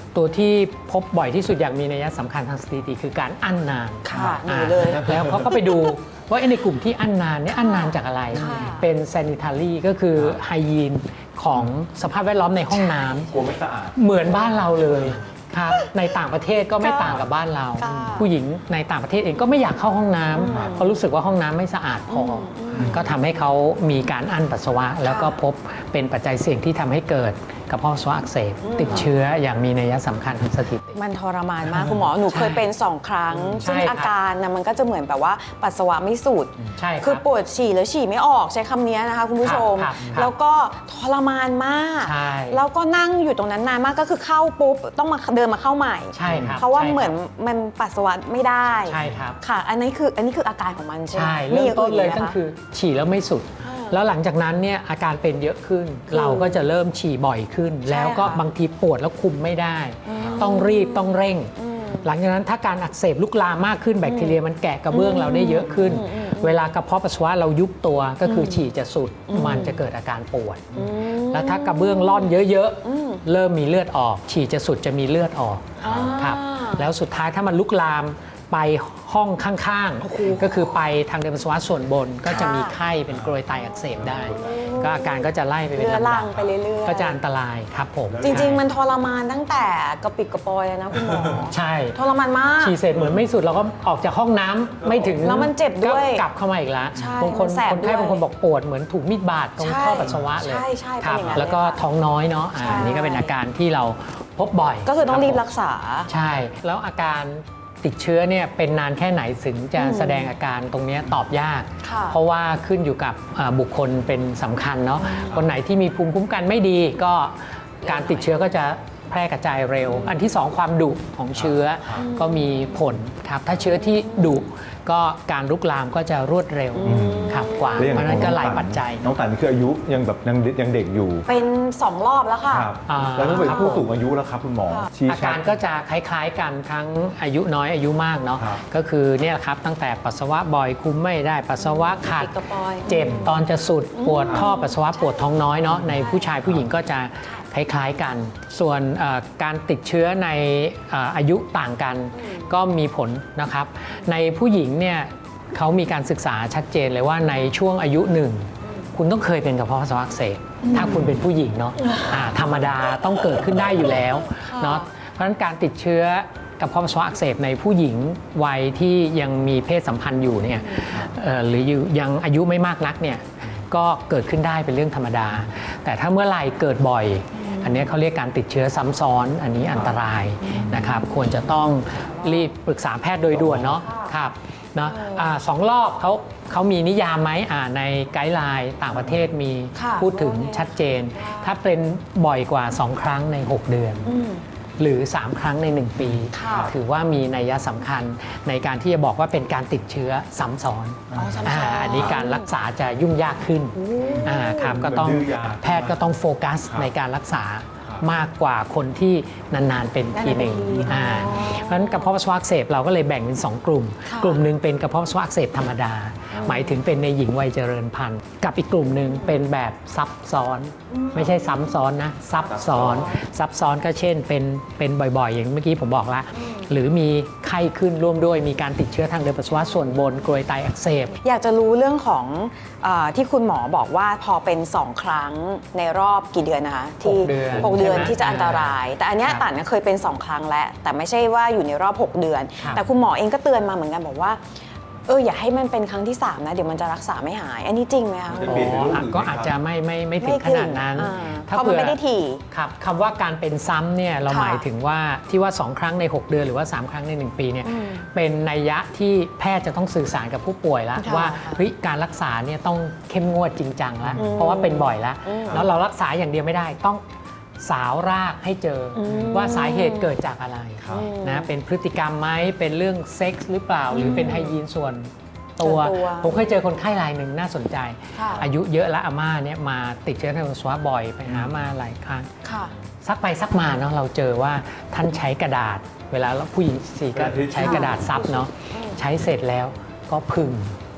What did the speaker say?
ตัวที่พบบ่อยที่สุดอย่างมีนัยสำคัญทางสถิติคือการอั้นนานค่ะหนูอ่าเลยแล้วเขาก็ไปดู ว่าไอ้ในกลุ่มที่อั้นนานเนี่ยอั้นนานจากอะไรค่ะเป็น sanitary ก็คือไฮยีนของสภาพแวดล้อมในห้องน้ำกลัวไม่สะอาดเหมือนบ้านเราเลยครับในต่างประเทศก็ไม่ต่างกับบ้านเราค่ะผู้หญิงในต่างประเทศเองก็ไม่อยากเข้าห้องน้ำเพราะรู้สึกว่าห้องน้ำไม่สะอาดพออก็ทำให้เขามีการอั้นปัสสาวะ แล้วก็พบเป็นปัจจัยเสี่ยงที่ทำให้เกิด กระเพาะปัสสาวะอักเสบติดเชื้ออย่างมีนัยสำคัญทางสถิติ มันทรมานมากคุณหมอหนูเคยเป็นสองครั้งใช่ซึ่งครับอาการนะมันก็จะเหมือนแบบว่าปัสสาวะไม่สุดใช่รับคือปวดฉี่แล้วฉี่ไม่ออกใช้คำนี้นะคะคุณผู้ชมครับครับแล้วก็ทรมานมากใช่แล้วก็นั่งอยู่ตรงนั้นนานมากก็คือเข้าปุ๊บต้องมาเดินมาเข้าใหม่ใช่ครับเพราะว่าใช่ครับเหมือนมันปัสสาวะไม่ได้ใช่ครับค่ะ อันนี้คืออันนี้คืออาการของมันใช่ไหมใช่มีเริ่มอย่างต้นเลยไหมก็คะคือฉี่แล้วไม่สุดอ่า แล้วหลังจากนั้นเนี่ยอาการเป็นเยอะขึ้นคือเราก็จะเริ่มฉี่บ่อยขึ้นใช่แล้วก็ค่ะบางทีปวดแล้วคุมไม่ได้อืมต้องรีบต้องเร่งอืมหลังจากนั้นถ้าการอักเสบลุกลามมากขึ้นแบคทีเรียมันแกะกระเบื้องเราได้เยอะขึ้นอืมอืมเวลากระเพาะปัสสาวะเรายุบตัวก็คืออมฉี่จะสุดอืมมันจะเกิดอาการปวดอืมแล้วถ้ากระเบื้องร่อนเยอะอืมๆเริ่มมีเลือดออก ฉี่จะสุดจะมีเลือดออกอ่าครับแล้วสุดท้ายถ้ามันลุกลาม ไปห้องข้างโอ้โหๆก็คือไปทางเดินปัสสาวะส่วนบนก็จะค่ะมีไข้เป็นกรวยไตอักเสบได้ ก็อาการก็จะไล่ไปเป็นเรื้อลำรัดังบไปเรื่อยๆ ก็จะอันตรายครับผมจริง ๆ มันทรมานตั้งแต่กระปิดกระปอยเลยนะคุณหมอใช่ ทรมานมาก ฉี่เสร็จเหมือนไม่สุดเราก็ออกจากห้องน้ำไม่ถึงแล้วมันเจ็บด้วยก็กลับเข้ามาอีกแล้วใช่บางคนมันแสบคนไข้ด้วยบางคนบอกปวดเหมือนถูกมีดบาดตรงใช่ท่อปัสสาวะเลยใช่ใช่เป็นครับอย่างนั้นแล้วก็เลยค่ะท้องน้อยเนาะอ่าใช่ อันนี่ก็เป็นอาการที่เราพบบ่อยก็คือต้องรีบผมรักษา ใช่ แล้วอาการ ติดเชื้อเนี่ยเป็นนานแค่ไหนถึงจะอืมแสดงอาการตรงเนี้ยตอบยากค่ะเพราะว่าขึ้นอยู่กับอ่าบุคคลเป็นสำคัญเนาะคนไหนที่มีภูมิคุ้มกันไม่ดีก็การติดเชื้อก็จะแพร่กระจายเร็ว อันที่สองความดุของเชื้อก็มีผลครับถ้าเชื้อที่ดุก็การลุกลามก็จะรวดเร็วครับกว่าแล้วอย่างเพราะฉะนั้นก็ของหลายองปัจจัย น้องตันคืออายุยังแบบยังยังเด็กอยู่ เป็นสองรอบแล้วค่ะครับอ่า แล้วถ้าเป็นครับผู้สูงอายุแล้วครับคุณหมอค่ะชี้อาชักาด รก็จะคล้ายๆกันทั้งอายุน้อยอายุมากเนาะครับ ก็คือเนี่ยครับตั้งแต่ปัสสาวะบ่อยคุมไม่ได้ปัสสาวะขาดติดกระปอย เจ็บตอนจะสุดปวดท่อปัสสาวะปวดท้องน้อยเนาะในผู้ชายผู้หญิงก็จะคล้ายๆกัน ส่วนเอ่อการติดเชื้อในเอ่ออายุต่างกันก็มีผลนะครับ ในผู้หญิงเนี่ยเขามีการศึกษาชัดเจนเลยว่าในช่วงอายุหนึ่งคุณต้องเคยเป็นกระเพาะปัสสาวะอักเสบถ้าคุณเป็นผู้หญิงเนาะอ่าธรรมดาต้องเกิดขึ้นได้อยู่แล้วเนาะเพราะฉะนั้นการติดเชื้อกระเพาะปัสสาวะอักเสบในผู้หญิงวัยที่ยังมีเพศสัมพันธ์อยู่เนี่ยเอ่อหรืออยู่ยังอายุไม่มากนักเนี่ยก็เกิดขึ้นได้เป็นเรื่องธรรมดา แต่ถ้าเมื่อไหร่เกิดบ่อย อันนี้เขาเรียกการติดเชื้อซ้ำซ้อน อันนี้อันตรายนะครับ ควรจะต้องรีบปรึกษาแพทย์โดยด่วนเนาะครับ เนาะอ่าสองรอบเขาเขามีนิยามไหมอ่าในไกด์ไลน์ต่างประเทศมีค่ะพูดถึงชัดเจน ถ้าเป็นบ่อยกว่า 2 ครั้งใน 6 เดือนอืมหรือ 3 ครั้งใน 1 ปีค่ะถือว่ามีนัยสำคัญในการที่จะบอกว่าเป็นการติดเชื้อซ้ำซ้อนอ๋อซ้ำซ้อนอาอันนี้การรักษาจะยุ่งยากขึ้นอ่าครับก็ต้องเหมือนดื้อยาแพทย์ก็ต้องโฟกัสครับในการรักษา มากกว่าคนที่นานๆเป็นทีหนึ่งนานๆเป็นทีอ่าอ๋อเพราะฉะนั้นกระเพาะปัสสาวะอักเสบเราก็เลยแบ่งเป็น 2 กลุ่มค่ะกลุ่มหนึ่งเป็นกระเพาะปัสสาวะอักเสบธรรมดาหมายถึงเป็นในหญิงวัยเจริญพันธุ์ กับอีกกลุ่มหนึ่งเป็นแบบซับซ้อน ไม่ใช่ซ้ำซ้อนนะซับซ้อนซับซ้อนก็เช่นเป็นเป็นบ่อยๆ อย่างเมื่อกี้ผมบอกละหรือมีไข้ขึ้นร่วมด้วยมีการติดเชื้อทางเดินปัสสาวะส่วนบนกรวยไตอักเสบ อยากจะรู้เรื่องของเออที่คุณหมอบอกว่าพอเป็นสองครั้งในรอบกี่เดือนนะคะที่หกเดือนหกเดือนใช่ไหมที่จะอันตราย แต่อันเนี้ยครับตันเนี่ยเคยเป็นสองครั้งแล้ว แต่ไม่ใช่ว่าอยู่ในรอบ 6 เดือนครับแต่คุณหมอเองก็เตือนมาเหมือนกันบอกว่า เอออย่าให้มันเป็นครั้งที่ 3 นะ เดี๋ยวมันจะรักษาไม่หาย อันนี้จริงไหมคะมันจะอ๋เปลี่ยนเป็นโรคออื่นไหมก็ครับอาจจะไม่ไม่ไม่ถึงขนาดนั้นอ่าเพราะมันไม่ได้ถี่ครับคำว่าการเป็นซ้ำเนี่ยเราค่ะหมายถึงว่าที่ว่า 2 ครั้งใน 6 เดือนหรือว่า 3 ครั้งใน 1 ปีเนี่ยอืมเป็นนัยยะที่แพทย์จะต้องสื่อสารกับผู้ป่วยแล้วค่ะว่าเฮ้ยการรักษาเนี่ยต้องเข้มงวดจริงจังแล้วอืมเพราะว่าเป็นบ่อยแล้วอืมแล้วเรารักษาอย่างเดียวไม่ได้ต้อง สาวรากให้เจออม ว่าสาเหตุเกิดจากอะไรครับ นะเป็นพฤติกรรมไหมเป็นเรื่องเซ็กส์หรือเปล่า หรือเป็นไฮยีนส่วนตัว ส่วนตัว ผมเคยเจอคนไข้รายหนึ่งน่าสนใจ ค่ะอายุเยอะแล้วอาม่าเนี่ยมาติดเชื้อในปัสสาวะบ่อยไปหามาหลายครั้ง ค่ะ ซักไปซักมาเนาะเราเจอว่าท่านใช้กระดาษ เวลาเราผู้หญิงสีก็ใช้กระดาษซับเนาะใช้เสร็จแล้วก็พึ่ง